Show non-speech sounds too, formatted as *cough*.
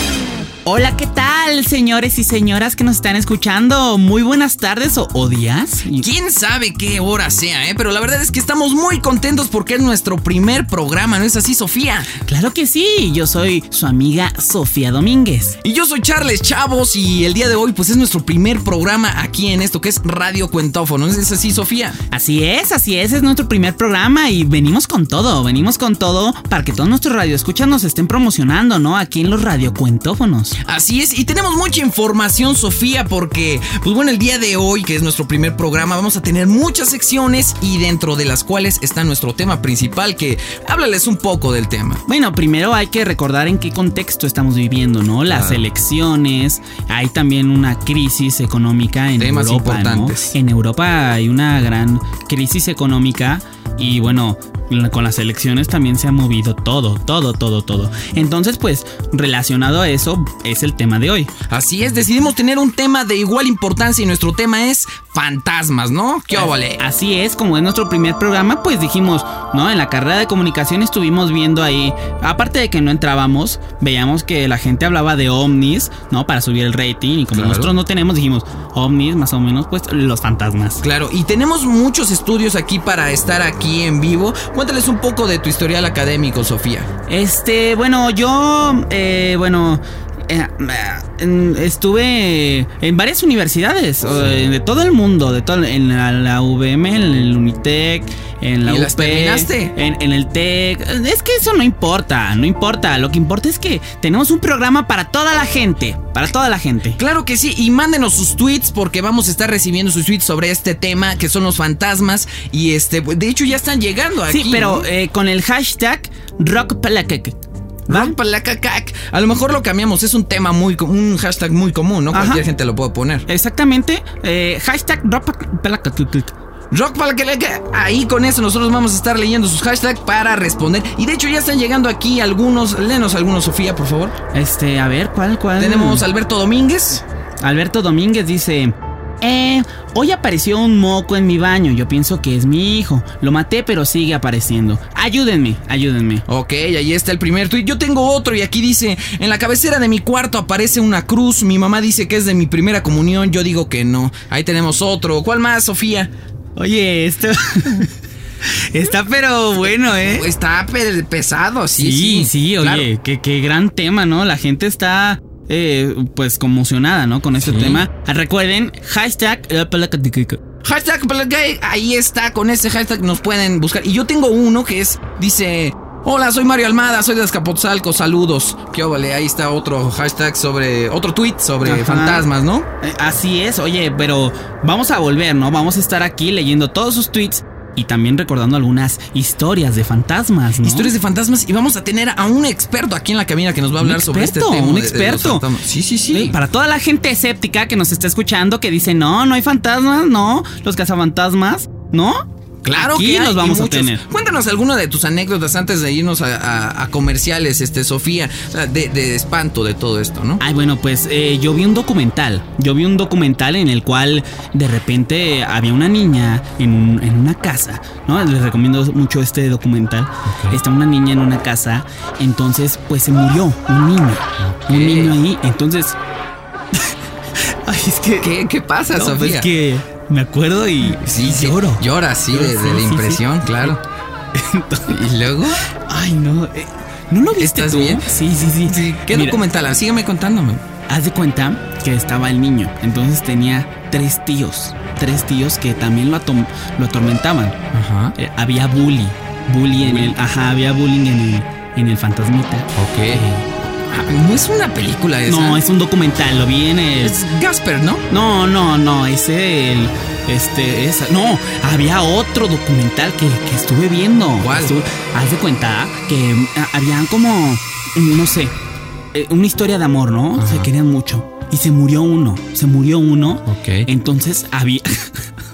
Hola, ¿qué tal, señores y señoras que nos están escuchando? Muy buenas tardes o, o días. Quién sabe qué hora sea, ¿eh? Pero la verdad es que estamos muy contentos porque es nuestro primer programa, ¿no es así, Sofía? Claro que sí, yo soy su amiga Sofía Domínguez. Y yo soy Charles Chavos y el día de hoy, pues es nuestro primer programa aquí en esto que es Radio Cuentófono, ¿no es así, Sofía? Así es, así es, es nuestro primer programa y venimos con todo, venimos con todo para que todos nuestros radioescuchas nos estén promocionando, ¿no? Aquí en los radiocuentófonos. Así es, y tenemos mucha información, Sofía, porque, pues bueno, el día de hoy, que es nuestro primer programa, vamos a tener muchas secciones y dentro de las cuales está nuestro tema principal, que háblales un poco del tema. Bueno, primero hay que recordar en qué contexto estamos viviendo, ¿no? Las Claro. elecciones, hay también una crisis económica en Temas Europa, ¿no? importantes. En Europa hay una gran crisis económica y bueno, con las elecciones también se ha movido todo, todo, todo, todo. Entonces, pues, relacionado a eso es el tema de hoy. Así es, decidimos tener un tema de igual importancia y nuestro tema es fantasmas, ¿no? ¡Qué óvole! Así es, como es nuestro primer programa, pues dijimos, ¿no? En la carrera de comunicación estuvimos viendo ahí, aparte de que no entrábamos, veíamos que la gente hablaba de ovnis, ¿no? Para subir el rating y como Claro. nosotros no tenemos, dijimos, ovnis más o menos, pues los fantasmas. Claro, y tenemos muchos estudios aquí para estar aquí en vivo. Cuéntales un poco de tu historial académico, Sofía. Este, bueno, yo, eh, bueno... eh, eh, Estuve en varias universidades eh, de todo el mundo, de todo, en la, la UVM, en el Unitec, en la ¿Y las UP, terminaste? En, en el TEC. Es que eso no importa, no importa. Lo que importa es que tenemos un programa para toda la gente. Para toda la gente. Claro que sí, y mándenos sus tweets porque vamos a estar recibiendo sus tweets sobre este tema que son los fantasmas y este, de hecho ya están llegando aquí. Sí, pero ¿no? eh, con el hashtag RockPlaquec. ¿va? Rock pa' la cacac. A lo mejor lo cambiamos, es un tema muy, co- un hashtag muy común, ¿no? Ajá. Cualquier gente lo puede poner. Exactamente. eh, hashtag RockPlaquec. Rock para que le que- Ahí con eso nosotros vamos a estar leyendo sus hashtags para responder. Y de hecho ya están llegando aquí algunos. Léenos algunos, Sofía, por favor. Este, a ver, ¿cuál, cuál? Tenemos a Alberto Domínguez. Alberto Domínguez dice... Eh, hoy apareció un moco en mi baño. Yo pienso que es mi hijo. Lo maté, pero sigue apareciendo. Ayúdenme, ayúdenme. Ok, ahí está el primer tuit. Yo tengo otro y aquí dice, en la cabecera de mi cuarto aparece una cruz, mi mamá dice que es de mi primera comunión, yo digo que no. Ahí tenemos otro. ¿Cuál más, Sofía? Oye, esto *laughs* está pero bueno, ¿eh? Pues Está pe- pesado, sí. Sí, sí, claro. oye, qué, qué gran tema, ¿no? La gente está eh, pues conmocionada, ¿no? Con este tema. Ah, Recuerden, hashtag... eh, Hashtag Black Guy, ahí está, con ese hashtag nos pueden buscar. Y yo tengo uno que es, dice, hola, soy Mario Almada, soy de Azcapotzalco, saludos. Qué óvale, ahí está otro hashtag sobre, otro tweet sobre Ajá. fantasmas, ¿no? Eh, Así es, oye, pero vamos a volver, ¿no? Vamos a estar aquí leyendo todos sus tweets y también recordando algunas historias de fantasmas, ¿no? Historias de fantasmas y vamos a tener a un experto aquí en la cabina que nos va a Un hablar sobre este experto, tema. un de- de los experto. fantasmas. sí, sí, sí. Eh, Para toda la gente escéptica que nos está escuchando, que dice, no, no hay fantasmas, no, los cazafantasmas, ¿no? Claro Aquí que hay, los y vamos a muchos. tener. Cuéntanos alguna de tus anécdotas antes de irnos a, a- a comerciales, este Sofía, o sea, de, de espanto de todo esto, ¿no? Ay, bueno, pues eh, yo vi un documental. Yo vi un documental en el cual de repente había una niña en, un- en una casa, ¿no? Les recomiendo mucho este documental. Está una niña en una casa, entonces pues se murió un niño. Un Ok. niño ahí, entonces... *laughs* Ay, es que... ¿Qué, qué pasa, No, pues Sofía? que me acuerdo y, Sí, y sí, lloro. Llora, sí, de, Sí, de sí, la sí. impresión, claro. ¿Y luego? Ay, no. eh, ¿No lo viste ¿Estás tú? bien? Sí, sí, sí. Sí, ¿Qué Mira, documental? Ah, Sígueme contándome. Haz de cuenta que estaba el niño, entonces tenía tres tíos, tres tíos que también lo, atom- lo atormentaban. Ajá. Eh, había bully, bully en el, ajá, había bullying en el, en el fantasmita. Ok. Ah, No es una película esa. No, es un documental, lo vi en el... Es *laughs* Gasper, ¿no? No, no, no, ese el, este, esa, no, había otro documental que, que estuve viendo. ¿Cuál? Estuve- haz de cuenta que mm, a- habían como, mm, no sé, eh, una historia de amor, ¿no? Se querían mucho. Y se murió uno, se murió uno. Ok. Entonces había...